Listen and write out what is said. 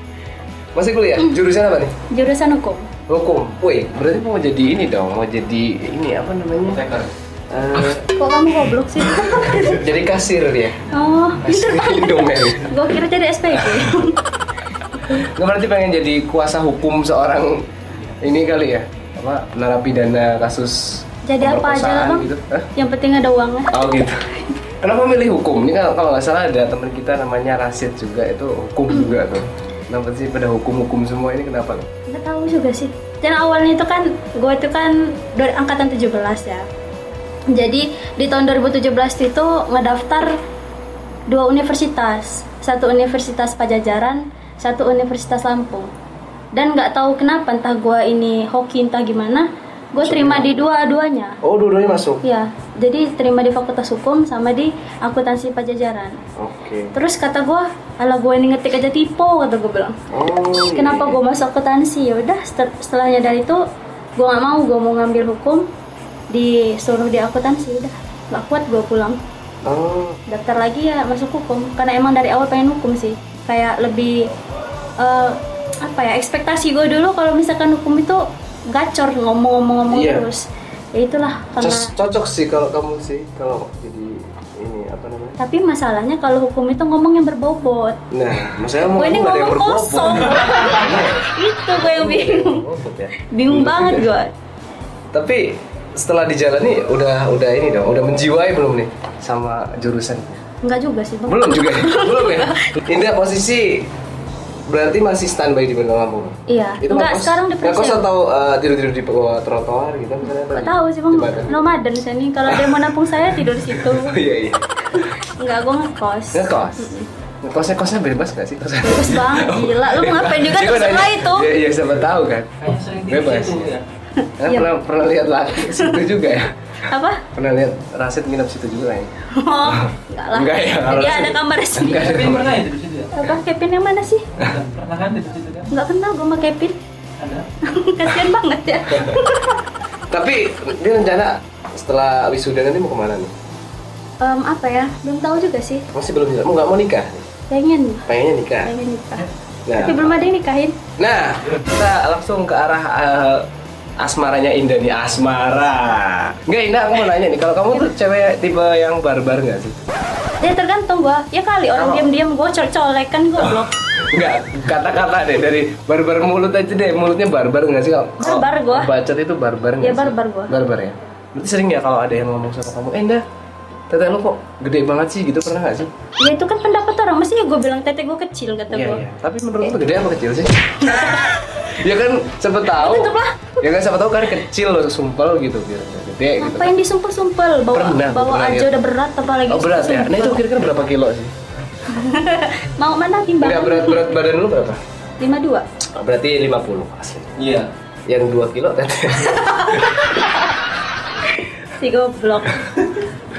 masih kuliah. Hmm. Jurusan apa nih? jurusan hukum Hukum. Woi, berarti mau jadi ini dong, mau jadi ini apa namanya? Teker. Eh, kok kamu goblok sih jadi kasir dia. oh Kasir Indomie. gue kira jadi SPG Nggak berarti pengen jadi kuasa hukum seorang ini kali ya apa narapidana kasus jadi apa aja lah pemerkosaan bang gitu. Hah? yang penting ada uangnya Oh gitu. Kenapa milih hukum? Ini kalau kalau nggak salah ada teman kita namanya Rasid juga itu hukum juga tuh. Kenapa sih pada hukum-hukum semua ini kenapa? tuh? nggak tahu juga sih dan awalnya itu kan gue itu kan dari angkatan 17 ya jadi di tahun 2017 itu ngedaftar dua universitas satu universitas Pajajaran satu universitas Lampung dan nggak tahu kenapa entah gue ini hoki entah gimana gue terima di dua-duanya Oh dua-duanya masuk. ya jadi terima di Fakultas Hukum sama di akuntansi Pajajaran Oke. terus kata gue ala gue ini ngetik aja tipu kata gue bilang Oh. iya. kenapa gue masuk akuntansi ya udah setel- setelah nyadar itu gue nggak mau gue mau ngambil hukum disuruh di akuntansi udah nggak kuat gue pulang Oh. daftar lagi ya masuk hukum karena emang dari awal pengen hukum sih kayak lebih eh, apa ya ekspektasi gue dulu kalau misalkan hukum itu gacor ngomong-ngomong-ngomong Iya. terus ya itulah karena Cos- cocok sih kalau kamu sih kalau jadi ini apa namanya? tapi masalahnya kalau hukum itu ngomong yang berbobot Nah, maksudnya mau gue ini nggak ada yang ngomong berbobot. kosong itu gue yang bingung Berbobot ya. bingung banget gue Tapi setelah dijalani udah udah ini dong, udah menjiwai belum nih sama jurusan? nggak juga sih bang Belum juga ya? belum ya. Indah posisi berarti masih standby di belakang kampung? Iya. Enggak, ngekos? sekarang di Ngekos Persib. atau eh, tidur-tidur di bawah trotoar gitu misalnya? apa? Gak tahu sih bang, Jembatan. nomaden saya nih. Kalau dia mau nampung saya tidur di situ. Oh iya iya. Enggak, gue ngekos. Ngekos. Ngekosnya kosnya bebas nggak sih? Kosnya. Terus bang, gila lu mau ngapain juga Iya, gua terserah Oh. nanya. itu. Iya iya siapa tahu kan. Kayaknya sering di Bebas. situ ya. Kan Iya. pernah pernah lihat laki situ juga ya. Apa? Pernah lihat Rasid nginep situ juga ya. Oh, enggak lah. Enggak ya, Dia alasan. ada kamar resmi. Enggak. Tapi pernah ya di situ ya? Apa Kevin yang mana sih? Pernah kan di situ kan? Enggak kenal gue sama Kevin. Ada. Kasian banget ya. Tapi dia rencana setelah wisuda nanti mau kemana nih? Em, apa ya? Belum tahu juga sih. Masih belum jelas. Mau nggak mau nikah? Pengen, Pengennya nikah. pengen nikah. Nah, Tapi belum ada yang nikahin. Nah, kita langsung ke arah eh, asmaranya Indah nih, asmara. Enggak, Indah, aku mau nanya nih, kalau kamu tuh cewek tipe yang barbar nggak sih? Ya tergantung gua. Ya kali orang Kalau- diam-diam gua colek-colek kan goblok. Enggak, kata-kata deh dari barbar mulut aja deh, mulutnya barbar nggak sih kalau? kalau Barbar gua. Bacot itu barbar nggak Ya, sih? barbar gua. Barbar ya. Berarti sering ya kalau ada yang ngomong sama kamu, eh Indah, teteh lu kok gede banget sih gitu pernah nggak sih? Ya itu kan pendapat orang. Mestinya gua bilang tete gua kecil kata gua. Iya, Tapi menurut lu gede apa kecil sih? ya kan siapa tahu. Tutup lah. Ya kan siapa tahu kan kecil loh, sumpel gitu biar nggak gede gitu. Ngapain disumpel-sumpel? Bawa Pernah, bawa pernah, aja ya. udah berat apalagi Oh berat ya? Nah itu disumpel-sumpel. kira-kira berapa kilo sih? Mau mana Enggak timbangan? berat berat badan lu berapa? 52. Berarti 50 asli. Iya. Yang 2 kilo kan? teteh. Si goblok.